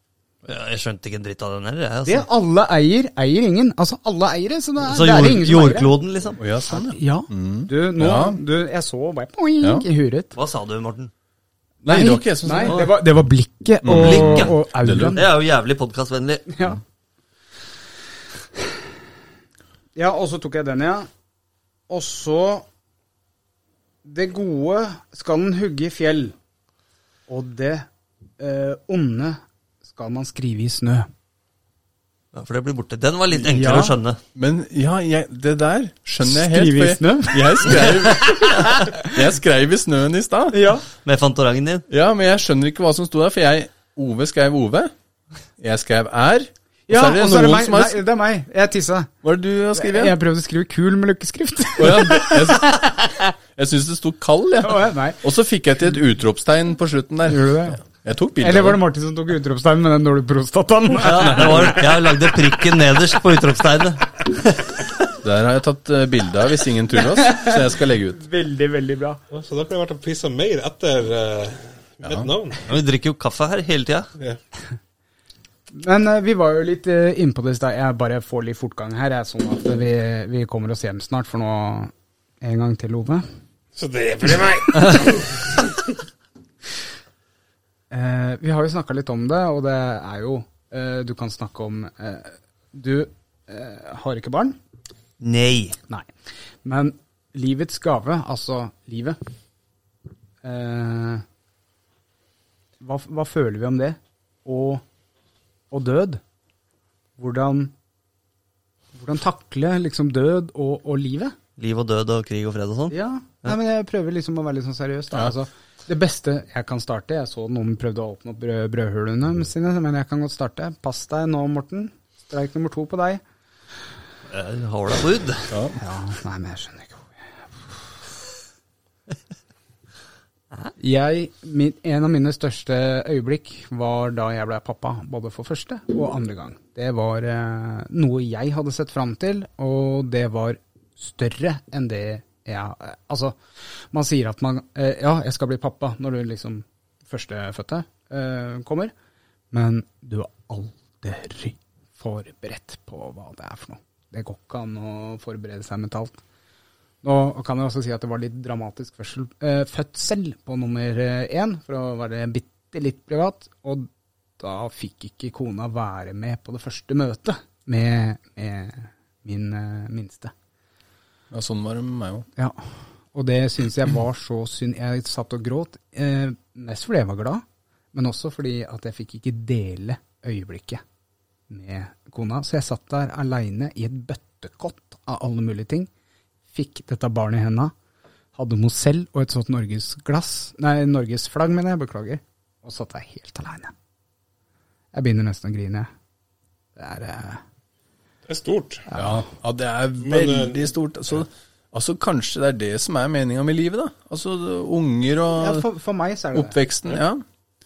Ja, Jeg skjønte ikke en dritt av den heller. jeg, Det Altså. alle eier, eier ingen. Altså, alle eier det, så det er, Så det er jord, Mm. ingen som eier det. jordkloden, liksom. Å ja, sånn, ja. Ja. Du, nå, Ja. du, jeg så bare poing Ja. i huret. Hva sa du, Morten? Nei, det var ikke jeg som sa Nei, det. det var, det var blikket og, Blikket. og auraen. Det er jo jævlig podkastvennlig. Ja. ja, og så tok jeg den, ja. Og så Det gode skal en hugge i fjell, og det eh, onde skal man skrive i snø. Ja, for det blir borte. Den var litt enklere Ja. å skjønne. Men ja, jeg, det der skjønner jeg helt. Skrive i for jeg- Jeg skrev, jeg skrev i snøen i stad. Ja. Med fantorangen din. Ja, men jeg skjønner ikke hva som sto der, for jeg Ove skrev Ove. Jeg skrev R. Og Ja, så er det og så er det noen meg. som har Nei, det er meg. Jeg tissa. Hva er det du har skrevet? Jeg prøvde å skrive kul med løkkeskrift. Å ja, jeg jeg, jeg syns det sto kald, jeg. Å ja, nei. Og så fikk jeg til et utropstegn på slutten der. Gjorde du det? Jeg tok bilde Eller av var det Martin som tok utropstegn med den dårlige prostataen? Ja, det var, jeg lagde prikken nederst på utropstegnet. det. Der har jeg tatt eh, bilde av hvis ingen tuller oss, så jeg skal legge ut. Veldig, veldig bra. Ja, Så da kunne jeg vært og pissa mer etter eh, mitt navn. Ja, Vi drikker jo kaffe her hele tida. Ja. Men eh, vi var jo litt uh, innpå det i stad. Jeg bare får litt fortgang her, jeg, sånn at vi, vi kommer oss hjem snart. For nå en gang til, Ove. Så det blir meg. Eh, vi har jo snakka litt om det, og det er jo eh, Du kan snakke om eh, Du eh, har ikke barn? Nei. Nei. Men livets gave, altså livet eh, hva, hva føler vi om det? Og, og død? Hvordan, hvordan takle liksom død og, og livet? Liv og død og krig og fred og sånn. Ja, Nei, men jeg prøver liksom å være litt sånn seriøs. Da. Altså, det beste jeg kan starte Jeg så noen prøvde å åpne opp brød, brødhulene sine, men jeg kan godt starte. Pass deg nå, Morten. Streik nummer to på deg. Eh, Hold deg på udd. Ja, nei, men jeg skjønner ikke hvor jeg min, En av mine største øyeblikk var da jeg ble pappa, både for første og andre gang. Det var eh, noe jeg hadde sett fram til, og det var større enn det jeg eh, Altså, man sier at man eh, Ja, jeg skal bli pappa når du liksom førstefødte eh, kommer, men du er aldri forberedt på hva det er for noe. Det går ikke an å forberede seg mentalt. Nå kan jeg også si at det var litt dramatisk fødsel, eh, fødsel på nummer eh, én, for å være bitte litt privat. Og da fikk ikke kona være med på det første møtet med, med min eh, minste. Ja, sånn var det med meg òg. Ja, og det syns jeg var så synd. Jeg satt og gråt, eh, mest fordi jeg var glad, men også fordi at jeg fikk ikke dele øyeblikket med kona. Så jeg satt der aleine i et bøttekott av alle mulige ting, fikk dette barnet i henda, hadde Mozell og et sånt norgesglass, nei, norgesflagg, mener jeg, beklager, og satt der helt aleine. Jeg begynner nesten å grine. jeg. Det er eh, Det er stort. Ja. ja, det er Men, eh, veldig stort. Altså, altså kanskje det er det som er meninga med livet, da. Altså unger og ja, for, for meg så er det det. Oppveksten, ja.